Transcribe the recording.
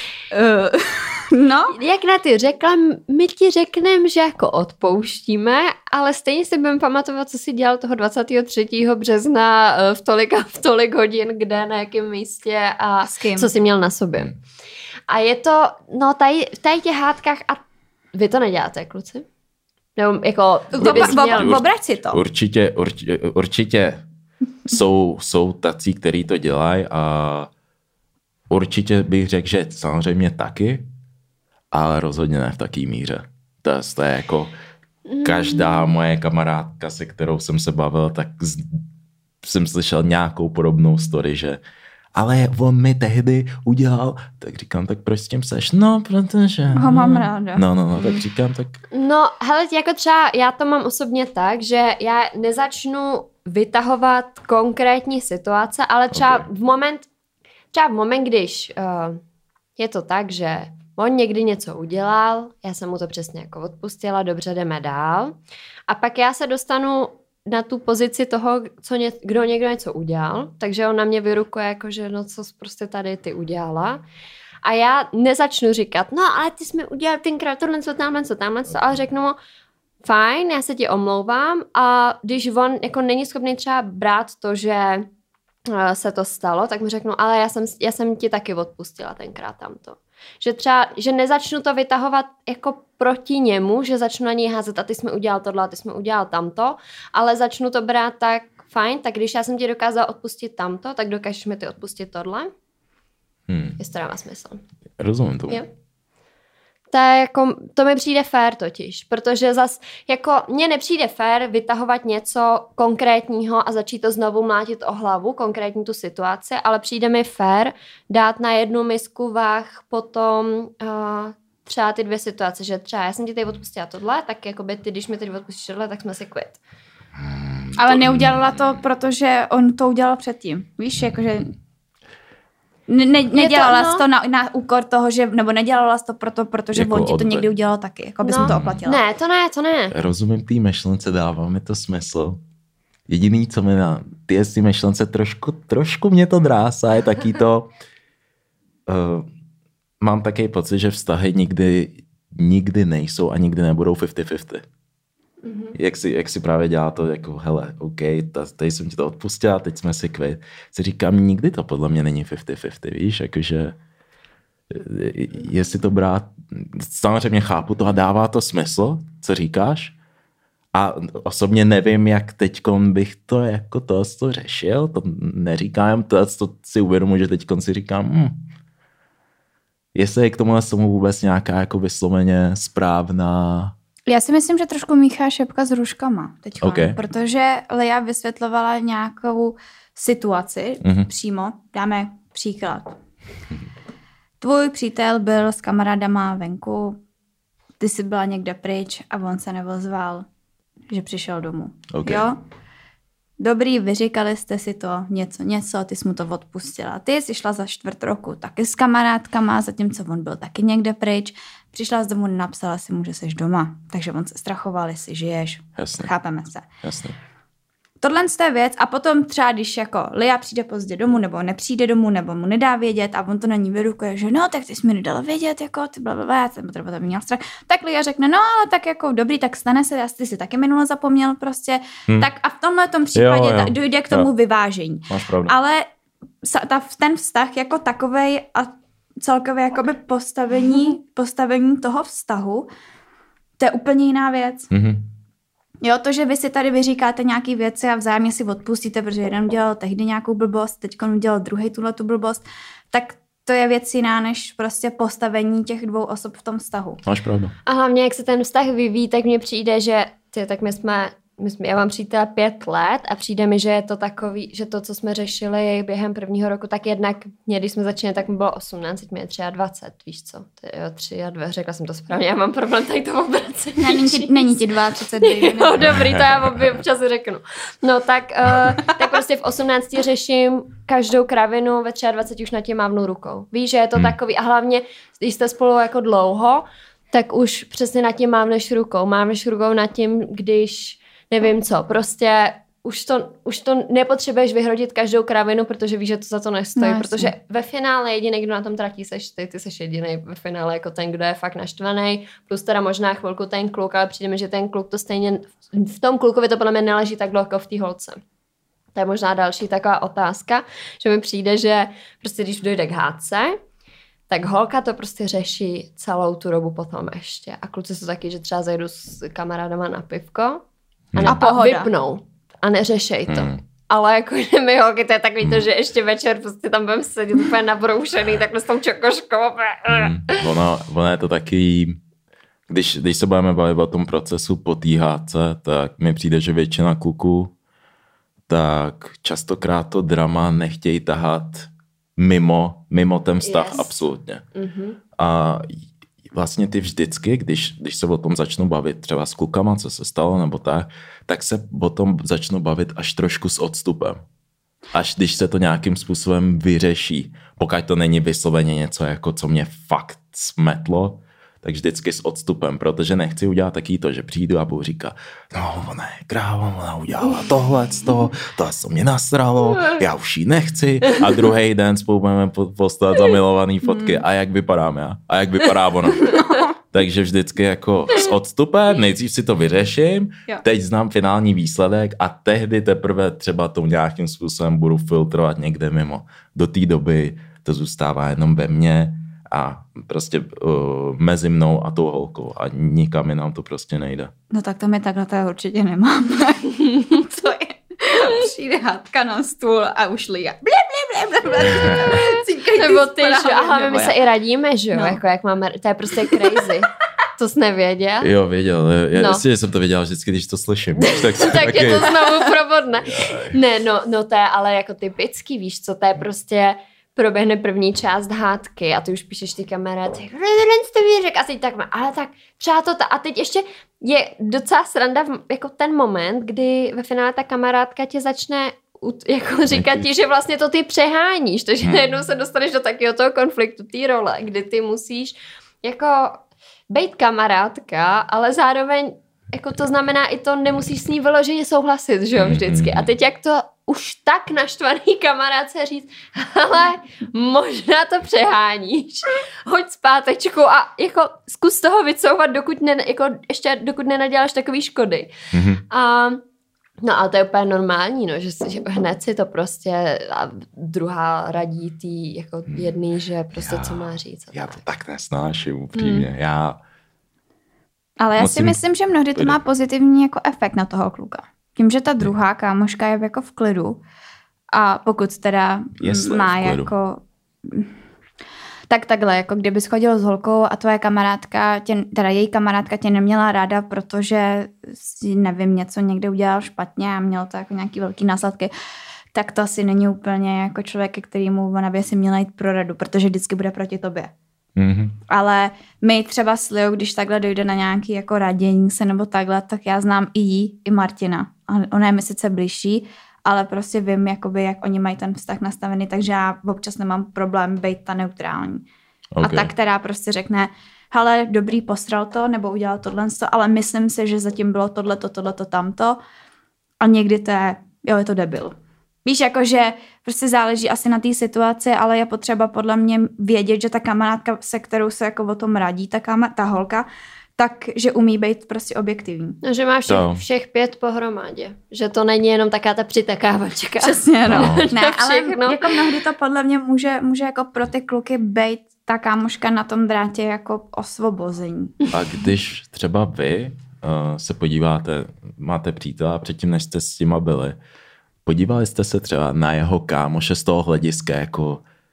uh, no, Jak na ty řekla, my ti řekneme, že jako odpouštíme, ale stejně si budeme pamatovat, co si dělal toho 23. března eh, v tolik a v tolik hodin, kde, na jakém místě a S kým? co jsi měl na sobě. A je to, no tady v tady těch hádkách, a vy to neděláte, kluci? Nebo jako, Bo- bo- měl... bo- si to. Určitě, určitě, určitě jsou, jsou tací, který to dělají a určitě bych řekl, že samozřejmě taky, ale rozhodně ne v taký míře. To, je- to je jako každá moje kamarádka, se kterou jsem se bavil, tak z, jsem slyšel nějakou podobnou story, že ale on mi tehdy udělal, tak říkám, tak proč s tím seš? No, protože... Ho mám ráda. No, no, no, tak říkám, tak No, hele, jako třeba já to mám osobně tak, že já nezačnu vytahovat konkrétní situace, ale třeba Ok. v moment, třeba v moment, když uh, je to tak, že on někdy něco udělal, já jsem mu to přesně jako odpustila, dobře, jdeme dál. A pak já se dostanu na tu pozici toho, co ně, kdo někdo něco udělal, takže on na mě vyrukuje jako, že no co prostě tady ty udělala. A já nezačnu říkat, no ale ty jsi mi udělal tenkrát tohle, co tamhle, co tamhle, co, ale řeknu mu, fajn, já se ti omlouvám a když on jako není schopný třeba brát to, že eh, se to stalo, tak mu řeknu, ale já jsem, já jsem ti taky odpustila tenkrát tamto. Že třeba, že nezačnu to vytahovat jako proti němu, že začnu na něj házet a ty jsi mi udělal tohle a ty jsi mi udělal tamto, ale začnu to brát tak, fajn, tak když já jsem ti dokázala odpustit tamto, tak dokážeš mi ty odpustit tohle? hm, Jestli to dává smysl. rozumím tomu. Jo. To, je jako, to mi přijde fér totiž, protože zas jako mně nepřijde fér vytahovat něco konkrétního a začít to znovu mlátit o hlavu, konkrétní tu situaci, ale přijde mi fér dát na jednu misku váh potom uh, třeba ty dvě situace, že třeba já jsem ti teď odpustila tohle, tak jakoby ty, když mi teď odpustíš tohle, tak jsme si kvit. Ale neudělala to, protože on to udělal předtím. Víš, jakože... Ne, ne, nedělala no. jsi to na, na úkor toho, že, nebo nedělala jsi to proto, protože Jako on ti to někdy udělal taky, jako bys mu to oplatila. Ne, to ne, to ne. Rozumím té myšlence, dává mi to smysl. Jediný, co mi na ty jestli myšlence trošku, trošku mě to drásá, je taky to, uh, mám takový pocit, že vztahy nikdy, nikdy nejsou a nikdy nebudou 50-50. Mm-hmm. Jak, si, jak si právě dělá to, jako hele, OK, ta, tady jsem ti to odpustila, teď jsme si kvit. Si říkám, nikdy to podle mě není 50-50, víš, jakože jestli to brát, samozřejmě chápu to a dává to smysl, co říkáš, a osobně nevím, jak teď bych to jako to, to řešil, to neříkám, to, to si uvědomuji, že teď si říkám, hm, jestli je k tomu vůbec nějaká jako vysloveně správná, Já si myslím, že trošku míchá šepka s ruškama teď, Ok. protože Lea vysvětlovala nějakou situaci Mhm. přímo. Dáme příklad. Tvůj přítel byl s kamarádama venku, ty jsi byla někde pryč a on se nevozval, že přišel domů. Ok. Jo? Dobrý, vyříkali jste si to něco, něco, ty jsi mu to odpustila. Ty jsi šla za čtvrt roku taky s kamarádkama, zatímco on byl taky někde pryč. Přišla z domu, napsala si mu, že jsi doma. Takže on se strachoval, jestli žiješ. Jasně. Chápeme se. jasně. Tohle je věc a potom třeba, když jako Lia přijde pozdě domů, nebo nepřijde domů, nebo mu nedá vědět a on to na ní vyrukuje, že no, tak ty jsi mi nedala vědět, jako ty bla, bla, bla, já jsem to potom měl strach. Tak Lia řekne, no, ale tak jako dobrý, tak stane se, já ty si taky minule zapomněl prostě. Hm. Tak a v tomhle tom případě Jo, jo. dojde k tomu Jo. vyvážení. Máš pravdu. Ale ta, ten vztah jako takovej a celkově jakoby postavení, postavení toho vztahu, to je úplně jiná věc. Mhm. Jo, to, že vy si tady vyříkáte nějaké věci a vzájemně si odpustíte, protože jeden udělal tehdy nějakou blbost, teď udělal druhý tuhle tu blbost, tak to je věc jiná než prostě postavení těch dvou osob v tom vztahu. Máš pravdu. A hlavně, jak se ten vztah vyvíjí, tak mně přijde, že ty, tak my jsme, my jsme, já mám přítele pět let a přijde mi, že je to takový, že to, co jsme řešili během prvního roku, tak jednak mě, když jsme začínali, tak mi bylo 18, teď mi je 23, víš co? Ty, jo, 3 a 2, řekla jsem to správně, já mám problém tady to obracení. Ne, není ti, není ti 32. Jo, dobrý, to já občas řeknu. No tak, uh, tak prostě v 18 řeším každou kravinu, ve 23 už na tě mávnu rukou. Víš, že je to Hmm. takový a hlavně, když jste spolu jako dlouho, tak už přesně nad tím mávneš rukou. Mávneš rukou nad tím, když nevím co, prostě už to, už to nepotřebuješ vyhrodit každou kravinu, protože víš, že to za to nestojí, No, protože ve finále jediný, kdo na tom tratí, seš ty, ty seš jediný ve finále jako ten, kdo je fakt naštvaný, plus teda možná chvilku ten kluk, ale přijde mi, že ten kluk to stejně, v tom klukovi to podle mě neleží tak dlouho jako v té holce. To je možná další taková otázka, že mi přijde, že prostě když dojde k hádce, tak holka to prostě řeší celou tu dobu potom ještě. A kluci jsou taky, že třeba zajdu s kamarádama na pivko a, Hmm. ne, A a pohoda. vypnou a neřešej to. Hmm. Ale jako že my holky, to je takový to, že ještě večer prostě tam budeme sedět úplně nabroušený, takhle s tou čokoškou. Hmm. Ono, ono je to taky, když, když se budeme bavit o tom procesu po THC, tak mi přijde, že většina kluků tak častokrát to drama nechtějí tahat mimo, mimo ten vztah Yes. absolutně. Mhm. A vlastně ty vždycky, když, když se o tom začnu bavit třeba s klukama, co se stalo nebo tak, tak se o tom začnu bavit až trošku s odstupem. Až když se to nějakým způsobem vyřeší. Pokud to není vysloveně něco, jako co mě fakt smetlo, tak vždycky s odstupem, protože nechci udělat taky to, že přijdu a budu říkat, no ona je kráva, ona udělala tohle, to, to se mě nasralo, já už ji nechci. A druhý den spolu budeme po- poslat zamilovaný fotky. A jak vypadám já? A jak vypadá ona. Takže vždycky jako s odstupem, nejdřív si to vyřeším, Jo. teď znám finální výsledek a tehdy teprve třeba to nějakým způsobem budu filtrovat někde mimo. Do té doby to zůstává jenom ve mně a prostě uh, mezi mnou a tou holkou a nikam jinam to prostě nejde. No tak to my takhle to určitě nemám. to je, přijde hádka na stůl a už lije. Ble, ble, ble, ble, ble. Cíkají Nebo ty, že aha, my se i radíme, že jo, No. jako jak máme, to je prostě crazy. to jsi nevěděl? Jo, věděl. Já No. že jsem to věděl vždycky, když to slyším. víš, Tak, tak taky, tě to znovu probodne. Ne, no, no to je ale jako typický, víš co, to je prostě proběhne první část hádky a ty už píšeš ty kamarádce, tohle jste mi řekl, a teď tak, má- ale tak třeba to, ta, a teď ještě je docela sranda v, jako ten moment, kdy ve finále ta kamarádka tě začne jako říkat ti, že vlastně to ty přeháníš, takže Hmm. najednou se dostaneš do takového toho konfliktu, té role, kdy ty musíš jako být kamarádka, ale zároveň jako to znamená i to, nemusíš s ní vyloženě souhlasit, že jo, vždycky. A teď jak to už tak naštvaný kamarádce říct, ale možná to přeháníš, hoď zpátečku a jako zkus toho vycouvat, dokud ne, jako ještě dokud nenaděláš takový škody. Mhm. A No ale to je úplně normální, no, že, že hned si to prostě a druhá radí tý jako jedný, že prostě Já- co má říct. Já tak. to tak nesnáším, upřímně. Hmm. Já, Ale já si myslím, že mnohdy to má pozitivní jako efekt na toho kluka. Tím, že ta druhá kámoška je jako v klidu a pokud teda Jestli má jako... Tak takhle, jako kdyby schodil s holkou a tvoje kamarádka, tě, teda její kamarádka tě neměla ráda, protože si, nevím, něco někde udělal špatně a mělo to jako nějaký velký následky, tak to asi není úplně jako člověk, ke kterému ona by si měla jít pro radu, protože vždycky bude proti tobě. mhm. Ale my třeba s Liou, když takhle dojde na nějaký jako radění se nebo takhle, tak já znám i jí, i Martina. Ona je mi sice blížší, ale prostě vím, jakoby, jak oni mají ten vztah nastavený, takže já občas nemám problém být ta neutrální. Okay. A ta, která prostě řekne, hele, dobrý, postral to, nebo udělal tohle, ale myslím si, že zatím bylo tohleto, tohleto, tamto. A někdy to je, jo, je to debil. Víš, jakože prostě záleží asi na té situaci, ale je potřeba podle mě vědět, že ta kamarádka, se kterou se jako o tom radí, ta, kama, ta holka, tak, že umí být prostě objektivní. No, že máš všech, všech pět pohromadě. Že to není jenom taká ta přitakávačka. Přesně, no. No. ne, ale Všechno. jako mnohdy to podle mě může, může jako pro ty kluky být ta kámoška na tom drátě jako osvobození. A když třeba vy uh, se podíváte, máte přítele a předtím, než jste s těma byli, podívali jste se třeba na jeho kámoše z toho hlediska, jako